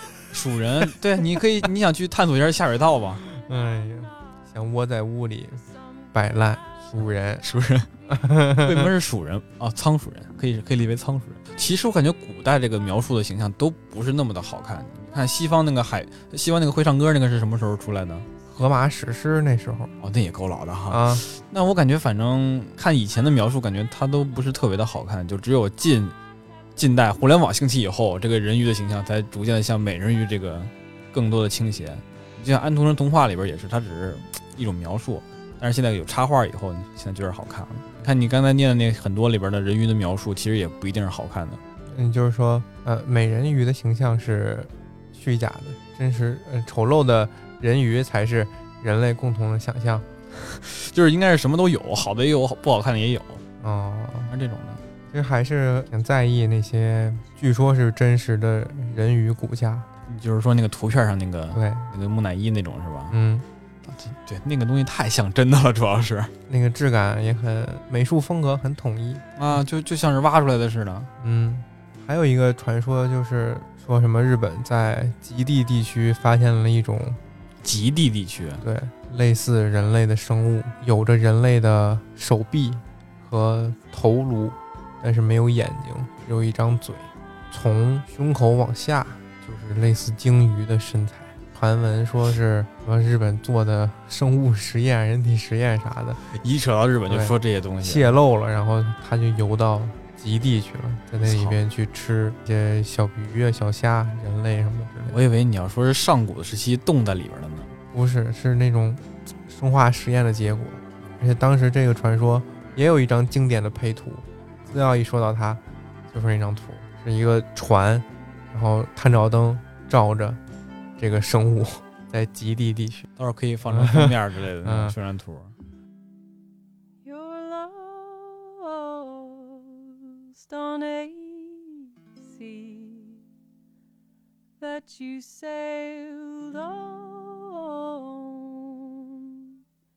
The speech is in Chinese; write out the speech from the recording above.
属人，对，你可以你想去探索一下下水道吧？哎呀，想窝在屋里摆烂，属人， 属人，为什么是属人啊？仓鼠人可以可以理为仓鼠人。其实我感觉古代这个描述的形象都不是那么的好看。你看西方那个海，西方那个会唱歌那个是什么时候出来的？荷马史诗那时候哦，那也够老的哈。啊，那我感觉，反正看以前的描述，感觉它都不是特别的好看，就只有近近代互联网兴起以后，这个人鱼的形象才逐渐的向美人鱼这个更多的倾斜。你就像安徒生童话里边也是，它只是一种描述，但是现在有插画以后，你现在觉得好看了。看你刚才念的那很多里边的人鱼的描述，其实也不一定是好看的。嗯，就是说，呃，美人鱼的形象是虚假的，真实，呃，丑陋的人鱼才是人类共同的想象，就是应该是什么都有，好的也有，不好看的也有，哦、像这种的。其实还是挺在意那些据说是真实的人鱼骨架。就是说那个图片上那个 对，那个木乃伊那种是吧？嗯，对，那个东西太像真的了，主要是。那个质感也很，美术风格很统一。啊，就就像是挖出来的似的。嗯，还有一个传说就是说什么日本在极地地区发现了一种极地地区对类似人类的生物，有着人类的手臂和头颅，但是没有眼睛，只有一张嘴，从胸口往下就是类似鲸鱼的身材。传闻说是什么日本做的生物实验、人体实验啥的一扯到日本就对说这些东西，泄露了，然后他就游到极地去了，在那里边去吃一些小鱼啊、小虾、人类什么之类的。我以为你要说是上古时期冻在里边的呢。不是，是那种生化实验的结果。而且当时这个传说也有一张经典的配图，资料一说到它，就是那张图，是一个船，然后探照灯照着这个生物 在极地地区。到时候可以放成封面之类的那种嗯宣传图。 You're lost on a sea that you sailed on.